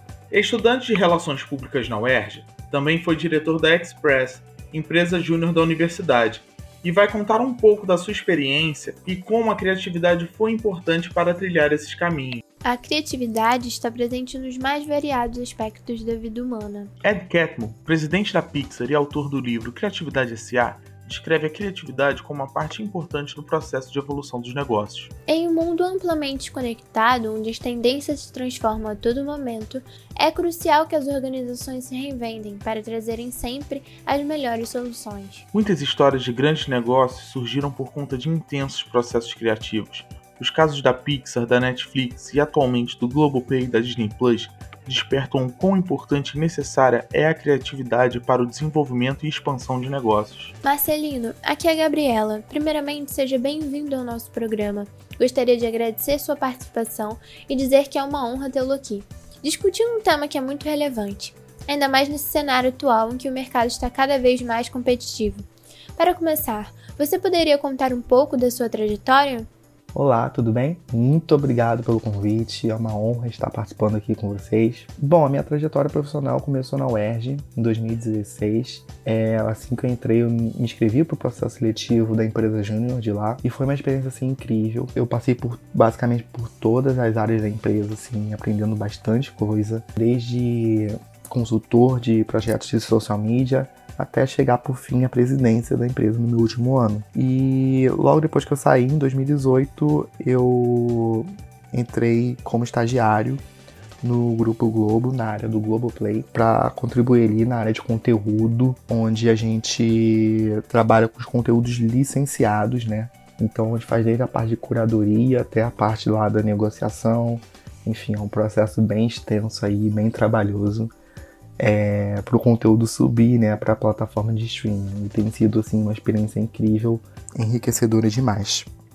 Estudante de Relações Públicas na UERJ, também foi diretor da Express, empresa júnior da universidade, e vai contar um pouco da sua experiência e como a criatividade foi importante para trilhar esses caminhos. A criatividade está presente nos mais variados aspectos da vida humana. Ed Catmull, presidente da Pixar e autor do livro Criatividade S.A., descreve a criatividade como uma parte importante do processo de evolução dos negócios. Em um mundo amplamente conectado, onde as tendências se transformam a todo momento, é crucial que as organizações se reinventem para trazerem sempre as melhores soluções. Muitas histórias de grandes negócios surgiram por conta de intensos processos criativos. Os casos da Pixar, da Netflix e atualmente do Globoplay e da Disney Plus despertam o quão importante e necessária é a criatividade para o desenvolvimento e expansão de negócios. Marcelino, aqui é a Gabriela. Primeiramente, seja bem-vindo ao nosso programa. Gostaria de agradecer sua participação e dizer que é uma honra tê-lo aqui, discutindo um tema que é muito relevante, ainda mais nesse cenário atual em que o mercado está cada vez mais competitivo. Para começar, você poderia contar um pouco da sua trajetória? Olá, tudo bem? Muito obrigado pelo convite, é uma honra estar participando aqui com vocês. Bom, a minha trajetória profissional começou na UERJ em 2016. É, assim que eu entrei, eu me inscrevi para o processo seletivo da empresa Júnior de lá e foi uma experiência assim incrível. Eu passei por basicamente por todas as áreas da empresa, assim, aprendendo bastante coisa, desde consultor de projetos de social media até chegar por fim à presidência da empresa no meu último ano. E logo depois que eu saí, em 2018, eu entrei como estagiário no Grupo Globo, na área do Globoplay, para contribuir ali na área de conteúdo, onde a gente trabalha com os conteúdos licenciados, né? Então a gente faz desde a parte de curadoria até a parte lá da negociação. Enfim, é um processo bem extenso aí, bem trabalhoso é, para o conteúdo subir né, para a plataforma de streaming. E tem sido assim, uma experiência incrível, enriquecedora demais.